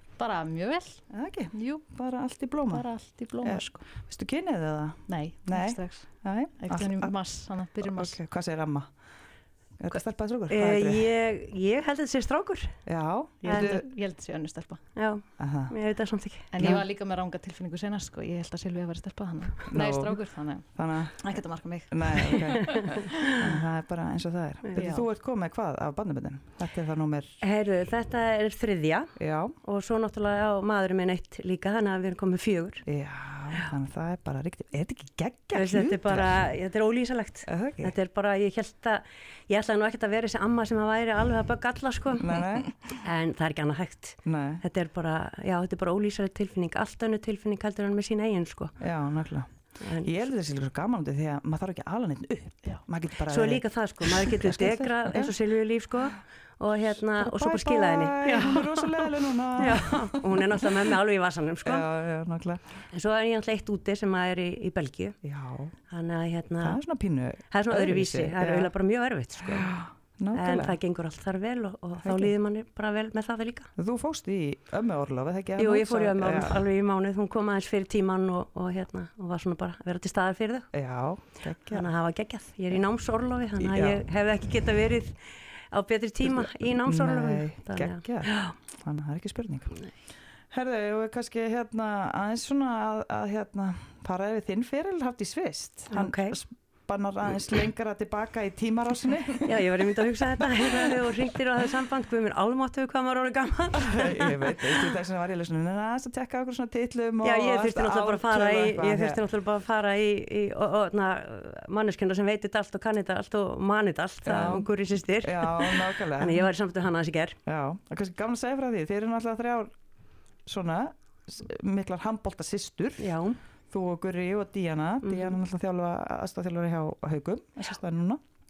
Bara mjög vel. Er það ekki? Jú, Bara allt í blóma. bara allt í blóma. Eh, Sko. Vistu kynið það? Nei, Nei. ekki strax. Nei. Ekkert Allt- hann í allt- mars, hann byrjum mars. ok, Hvað segir amma? Er þetta stelpað strókur? Eh, ég, ég held að þetta sé strákur. Já, Ég held veitu- að- ég held að sé önnur stelpa. Já, Aha. ég veit það samt ekki. En Já. ég var líka með ranga tilfinningu senast, sko. Ég held að Silvi var stelpa hann. Nei, strákur, þannig. Þannig að, Ekkert að marka mig. nei, ok. Þannig að það er bara eins og það er. Þetta Já. þú ert komið hvað af bandaböndin? Þetta er það númer, Herru, þetta er þriðja já, og svo náttúrulega á maðurinn minn eitt líka, þannig að við erum komið fjögur. já, þannig að það er bara ríkt. Er þetta ekki geggja Þessi, þetta er bara, þetta er ólýsalegt. Er það ekki? Þetta er bara, ég held að, ég ætlaði nú ekkert að vera þessi amma sem að væri alveg að bögga alla sko, Nei, nei, en það er ekki annað hægt. nei, Þetta er bara, já, þetta er bara ólýsalegt tilfinning, allt önnu tilfinning heldur hann með sín eigin sko. já, nákvæmlega. En, Ég heldur þessi líka svo gaman um þetta því að maður þarf ekki að ala neitt upp. Já. Maður getur bara... Svo er líka það sko, maður getur Skemmtilegt, degra já. eins og Silvíu líf sko og hérna, og svo bara skila henni. Já, hún er rosalega núna. Já, og hún er náttúrulega með mig alveg í vasanum sko. já, já, nákvæmlega. En svo er ég náttúrulega eitt úti sem að er í, í Belgíu. Já, Þannig að hérna, það er svona pínu. það er svona öðruvísi, það er já. auðvitað bara mjög erfitt sko. En Nákvæmlega. það gengur allt þar vel og, og þá Ekki. líður manni bara vel með það líka. Þú fóst í ömmu orlof, eða ekki? Jú, ég fór í ömmu Já. alveg í mánuð, hún kom aðeins fyrir tíman og, og hérna, og var svona bara að vera til staðar fyrir þau. Já, geggja. Þannig að það var geggjað. Ég er í námsorlofi, þannig Já. að ég hef ekki geta verið á betri tíma í námsorlofi. Nei, geggja. Þannig að það er ekki spurning. Herðu, og kannski hérna aðeins svona að, að hérna fara yfir þinn feril haft í svist. Hann Ókei. spannar aðeins lengra tilbaka í tímarásinni. Já, ég var einmitt að hugsa þetta hérna, og ringtir á það samband, guð mér almáttu hvað maður orðið gaman. ég veit, ekki þess að var ég lesunum, en aðeins að tekka okkur svona titlum og Já, ég þurfti náttúrulega bara að fara ártöl í, og ég þurfti eitthvað, náttúrulega bara að fara í, í og, og, na, manneskjöna sem veit þetta allt og kanni þetta allt og mani þetta allt, Já. það hún gurri sýstir. Já, nákvæmlega. Þannig ég var í samtöðu hann aðeins í ger. Já, það er kannski gaman að segja frá því. Þeir eru náttúrulega þrjár svona s- miklar handbólta systur. Já, þú og Gurri og Díana Mhm. Díana er náttúrulega þjálfa, aðstofþjálfari hjá Haugum það er núna